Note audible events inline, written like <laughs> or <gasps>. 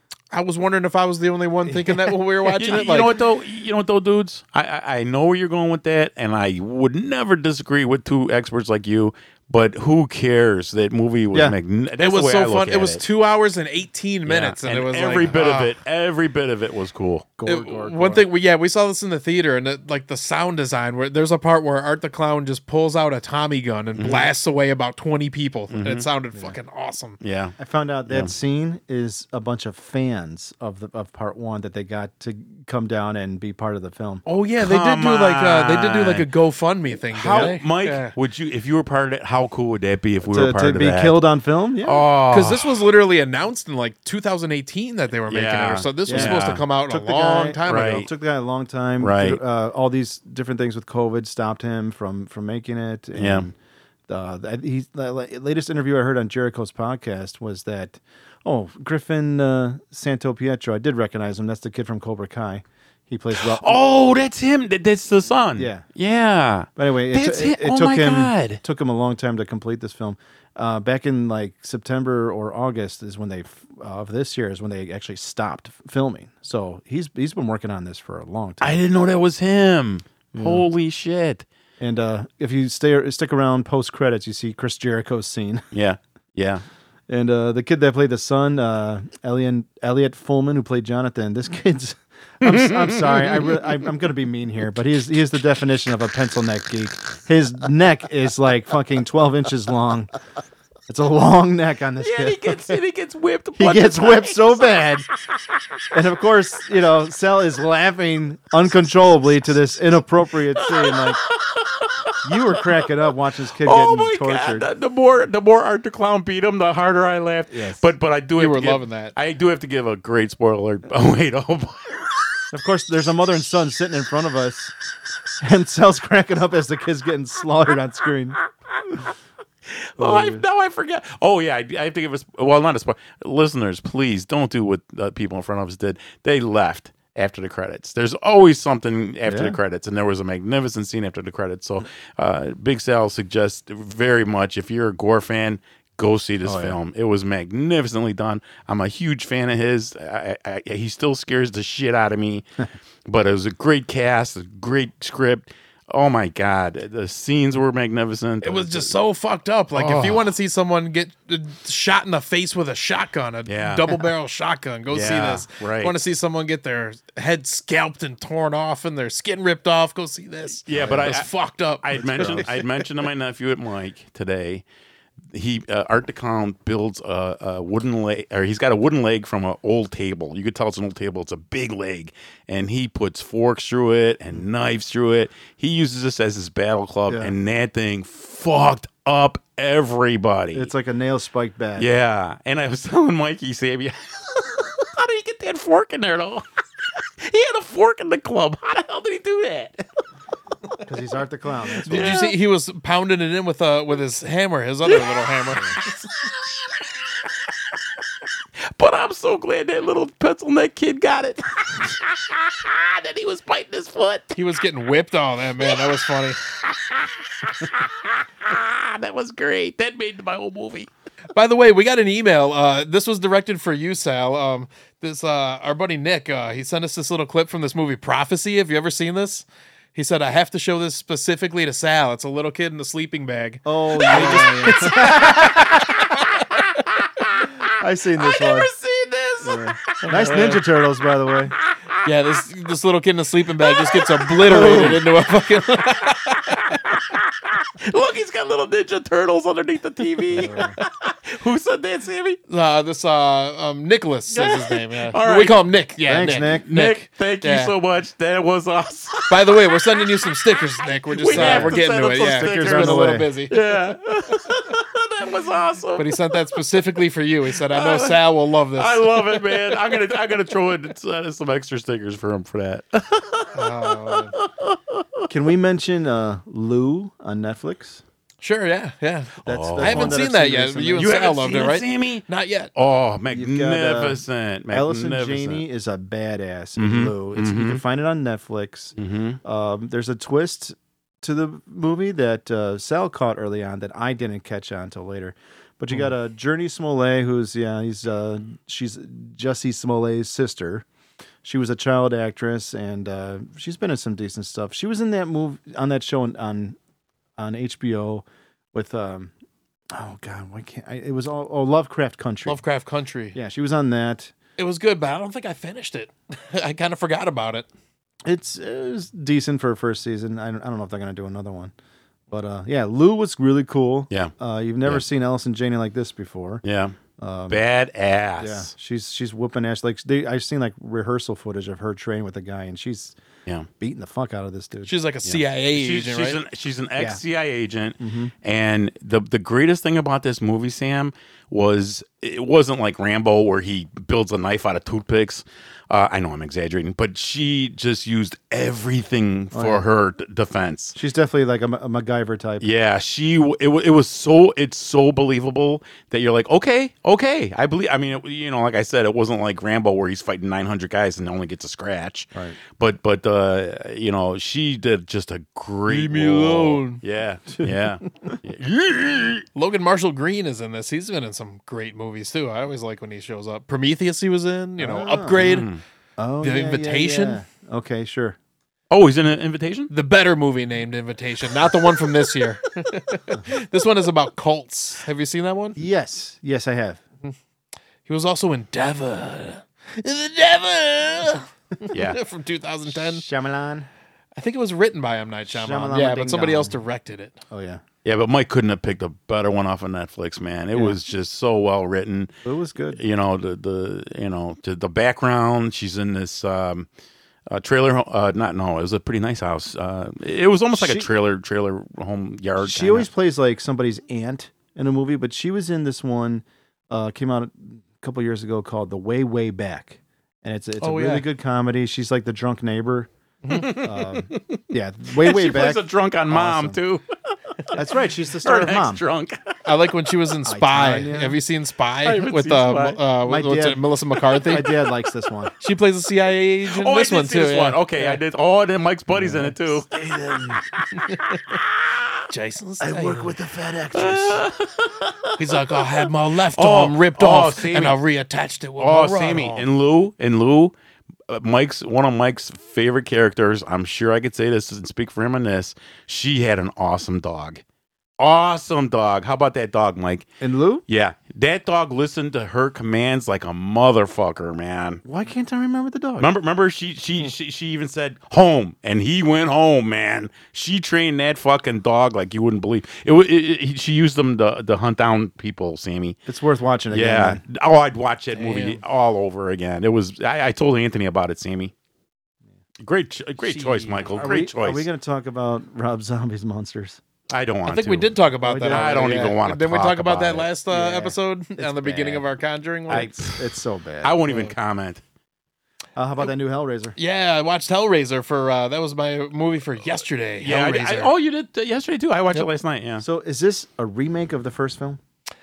I was wondering if I was the only <laughs> one thinking that when we were watching You, it. you Like, know what though? You know what though, dudes? I, I I know where you're going with that, and I would never disagree with two experts like you. But who cares? That movie was Yeah. magn- that's it the was way I so look fun. It at was two hours and 18 minutes Yeah, and, it was every like, bit ah. of it. Every bit of it was cool. Gore, It- gore, one gore. thing we yeah we saw this in the theater and it, like the sound design where there's a part where art the clown just pulls out a tommy gun Mm-hmm. and blasts away about 20 people and it sounded fucking awesome Yeah, I found out that scene is a bunch of fans of the of part 1 that they got to come down and be part of the film. oh yeah they did do like uh they did do like a on. gofundme thing how didn't they? Mike yeah. would you if you were part of it? How cool would that be if we were To, part to of be that? killed on film? Yeah. Oh, because this was literally announced in like 2018 that they were making it, Yeah. or so this was Yeah. supposed to come out a Took the long guy- time Right. ago. It took the guy a long time. Right. Uh, all these different things with COVID stopped him from from making it. And Yeah. Uh, that- he's the la- latest interview I heard on Jericho's podcast was that, oh, Griffin uh, Santo Pietro. I did recognize him. That's the kid from Cobra Kai. He plays. Ro- <gasps> Oh, that's him. That, that's the son. Yeah. Yeah. But anyway, it, That's t- it. it, it Oh took my him God. took him a long time to complete this film. Uh, back in like September or August is when they f- uh, of this year is when they actually stopped f- filming. So he's he's been working on this for a long time. I didn't know that was him. Holy shit. and uh, if you stay stick around post credits, you see Chris Jericho's scene. <laughs> Yeah. Yeah. And uh, the kid that played the son, uh, Elliot, Elliot Fullman, who played Jonathan, this kid's. <laughs> I'm, s- I'm sorry. I re- I, I'm going to be mean here, but he is, he is the definition of a pencil neck geek. His neck is like fucking 12 inches long. It's a long neck on this Yeah, kid. he gets and he gets whipped. He gets whipped so bad. And of course, you know, Sal is laughing uncontrollably to this inappropriate scene. Like, you were cracking up watching this kid Oh my getting tortured. god! The more the more Art the Clown beat him, the harder I laughed. Yes. But but I do. You have were to give- loving that. I do have to give a great spoiler. <laughs> Oh wait! Oh. boy. Of course, there's a mother and son sitting in front of us, and Sal's cracking up as the kid's getting slaughtered on screen. Oh, I, now I forget. Oh yeah, I, I have to give us. Well, not a spoiler. Listeners, please don't do what the people in front of us did. They left after the credits. There's always something after Yeah. the credits, and there was a magnificent scene after the credits. So, uh, Big Sal suggests very much if you're a Gore fan. Go see this film. It was magnificently done. I'm a huge fan of his. I, I, I, he still scares the shit out of me, but it was a great cast, a great script. Oh my god, the scenes were magnificent. It was just so fucked up. Like if you Oh. want to see someone get uh, shot in the face with a shotgun, a Yeah. double <laughs> barrel shotgun, go Yeah, see this. right. Want to see someone get their head scalped and torn off and their skin ripped off? Go see this. Yeah, but It I- was I- fucked up. I had mentioned I had mentioned to my nephew at Mike today. He uh, Art DeCown builds a, a wooden leg, or he's got a wooden leg from an old table. You could tell it's an old table. It's a big leg, and he puts forks through it and knives through it. He uses this as his battle club, Yeah. and that thing fucked up everybody. It's like a nail spiked bat. yeah, and I was <laughs> telling Mikey Sammy, how did he get that fork in there though? <laughs> he had a fork in the club. How the hell did he do that? because he's Art the Clown. That's Did you see he was pounding it in with uh with his hammer, his other little <laughs> hammer? But I'm so glad that little pencil neck kid got it. <laughs> that he was biting his foot. He was getting whipped. Oh that man, that was funny. Ah, that was great. That made my whole movie. By the way, we got an email. Uh, this was directed for you, Sal. Um, this uh, our buddy Nick. Uh, he sent us this little clip from this movie, Prophecy. Have you ever seen this? He said, "I have to show this specifically to Sal. It's a little kid in a sleeping bag." Oh, <laughs> yeah. I've seen this one. seen this. Nice Ninja Turtles, by the way. Yeah, this this little kid in a sleeping bag just gets obliterated into a fucking. <laughs> <laughs> Look, he's got little Ninja Turtles underneath the TV. <laughs> Who said that, Sammy? Uh, this uh, um, Nicholas is his name. Yeah. All right. We call him Nick. Yeah, Thanks, Nick. Nick. thank Yeah. you so much. That was awesome. By the way, we're sending you some stickers, Nick. We're just We uh, have we're to getting send to him it. some Yeah, stickers. it's been a On the way. little busy. Yeah. <laughs> that was awesome. But he sent that specifically for you. He said, "I know Sal will love this." I love it, man. I'm gonna I'm gonna throw in uh, some extra stickers for him for that. Can we mention uh, Lou on Netflix? Sure, yeah, yeah. That's, that's I haven't one that seen I've that yet. recently. You and You Sal haven't loved seen it, it, right? Sammy? Not yet. Oh, You've got, uh, magnificent! Allison magnificent. Janney is a badass in Mm-hmm. Lou. It's, You can find it on Netflix. Um, there's a twist to the movie that uh, Sal caught early on that I didn't catch on till later. But Hmm. you got a uh, Journey Smollett, who's yeah, he's uh, she's Jesse Smollett's sister. She was a child actress, and uh, she's been in some decent stuff. She was in that move on that show on on, on HBO with um, oh god, why can't I? It was all oh Lovecraft Country. Lovecraft Country. yeah, she was on that. It was good, but I don't think I finished it. <laughs> I kind of forgot about it. it's it was decent for a first season. I don't, I don't know if they're gonna do another one, but uh, yeah, Lou was really cool. Yeah. uh, you've never seen Allison Janney like this before. Yeah, Um, Badass. Yeah, she's she's whooping ass. Like they, I've seen like rehearsal footage of her training with a guy, and she's Yeah. beating the fuck out of this dude. She's like a CIA She's, agent, she's right? Mm-hmm. an she's an ex CIA agent, and the the greatest thing about this movie, Sam, was it wasn't like Rambo where he builds a knife out of toothpicks. Uh, I know I'm exaggerating, but she just used everything Oh, for her d- defense. She's definitely like a, Ma- a MacGyver type. Yeah, she. w- It, wa- it was so. It's so believable that you're like, okay, okay, I believe. I mean, it, you know, like I said, it wasn't like Rambo where he's fighting 900 guys and only gets a scratch. Right. But but uh, you know, she did just a great. Leave me role. alone. Yeah, yeah. <laughs> Logan Marshall Green is in this. He's been in some great movies too. I always like when he shows up. Prometheus, he was in. You know, Ah. Upgrade, Mm. Oh, The yeah, yeah, Invitation? yeah. Okay, sure. oh, he's in an invitation. the better movie named Invitation, not the one from this year. <laughs> this one is about cults. Have you seen that one? Yes, yes, I have. He was also in Devil. The Devil. <laughs> Yeah. from 2010. Shyamalan. I think it was written by M. Night Shyamalan. Shyamalan yeah, Ding but somebody Dong. else directed it. Oh yeah, Yeah, but Mike couldn't have picked a better one off of Netflix. Man, it was just so well written. it was good. you know the the you know the, the background she's in this um uh, trailer ho- uh not no it was a pretty nice house uh it was almost like She- a trailer trailer home yard She kinda. always plays like somebody's aunt in a movie, but she was in this one. Uh, came out a couple years ago called The Way Way Back, and it's it's Oh, a really yeah. good comedy. She's like the drunk neighbor. <laughs> um, yeah, way way Mm-hmm. she back. plays a drunk on mom Awesome. too That's right. She's <laughs> the or star an of Mom. ex drunk I like when she was in Spy. Tanya. Have you seen Spy haven't with seen uh, Spy. Mo- uh, My what's dad- it, Melissa McCarthy? <laughs> My dad likes this one. she plays a CIA agent. <laughs> oh in this I did one see too. this yeah. one okay I did oh and then Mike's buddies in it too Jason. with the fat actress. <laughs> He's like, I had my left Oh, arm ripped oh, off, Sammy. and I reattached it with my oh right Sammy arm. and Lou and Lou uh, Mike's one of Mike's favorite characters I'm sure I could say this and speak for him on this she had an awesome dog awesome dog how about that dog Mike and Lou? Yeah, that dog listened to her commands like a motherfucker, man. Why can't I remember the dog? Remember, remember, she she she, she even said home, and he went home, man. She trained that fucking dog like you wouldn't believe. It, wa- it, it she used them to to hunt down people, Sammy. It's worth watching again. Yeah. man. Oh, I'd watch that movie all over again. It was. I, I told Anthony about it, Sammy. Great, ch- great Gee. choice, Michael. Are Great we, choice. Are we going to talk about Rob Zombie's monsters? I don't want. I think to. we did talk about We that. did. already, I don't even wanna Didn't we talk talk about, about that it. last uh, Yeah. episode on the beginning bad. of our Conjuring? one? It's, it's so bad. I won't even comment. uh, how about that new Hellraiser? yeah, I watched Hellraiser for uh, that was my movie for yesterday. Yeah. I- I- Hellraiser. oh, you did uh, yesterday too. I watched Yep. it last night. Yeah. So, is this a remake of the first film?